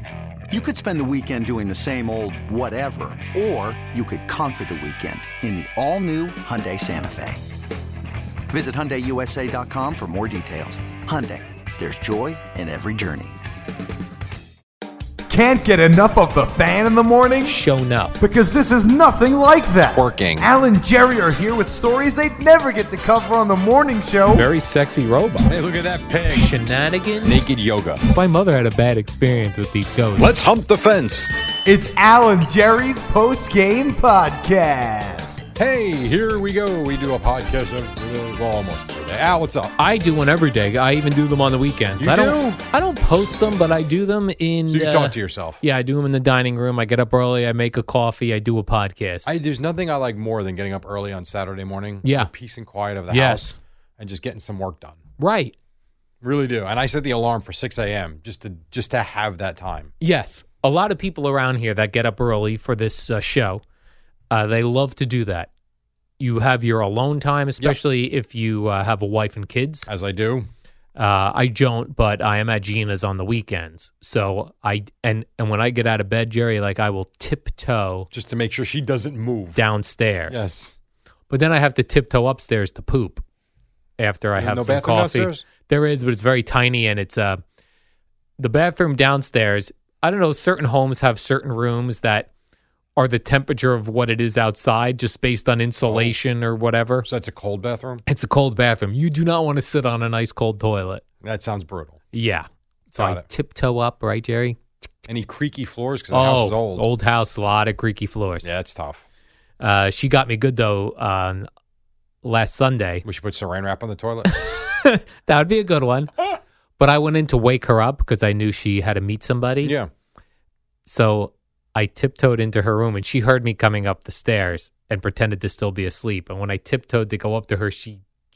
You could spend the weekend doing the same old whatever, or you could conquer the weekend in the all-new Hyundai Santa Fe. Visit HyundaiUSA.com for more details. Hyundai, there's joy in every journey. Can't get enough of the fan in the morning? shown up. Because this is nothing like that. Twerking. Al and Jerry are here with stories they'd never get to cover on the morning show. Very sexy robot. Hey, look at that pig. Shenanigans. Naked yoga. My mother had a bad experience with these ghosts. Let's hump the fence. It's Al and Jerry's post game podcast. Hey, here we go. We do a podcast of well, almost every day. Al, what's up? I do one every day. I even do them on the weekends. You I don't. do? I don't post them, but I do them in. So you uh, talk to yourself. Yeah, I do them in the dining room. I get up early. I make a coffee. I do a podcast. I, there's nothing I like more than getting up early on Saturday morning. Yeah. The peace and quiet of the Yes. house. And just getting some work done. right. Really do. And I set the alarm for 6 a.m. just to just to have that time. Yes. A lot of people around here that get up early for this uh, show, uh, they love to do that. You have your alone time, especially if you uh, have a wife and kids. As I do. Uh, I don't, but I am at Gina's on the weekends. So I and and when I get out of bed, Jerry, like I will tiptoe Just to make sure she doesn't move. downstairs. Yes. But then I have to tiptoe upstairs to poop after I There's have no some bathroom coffee. downstairs? There is, but it's very tiny and it's uh the bathroom downstairs. I don't know, certain homes have certain rooms that are the temperature of what it is outside just based on insulation or whatever. So that's a cold bathroom? It's a cold bathroom. You do not want to sit on an ice cold toilet. That sounds brutal. Yeah. So Got I it. tiptoe up, right, Jerry? Any creaky floors? Because the Oh, house is old. house, a lot of creaky floors. Yeah, it's tough. Uh, she got me good though on last Sunday. We should put saran wrap on the toilet. That would be a good one. Ah! but I went in to wake her up because I knew she had to meet somebody. yeah. So I tiptoed into her room and she heard me coming up the stairs and pretended to still be asleep. And when I tiptoed to go up to her, she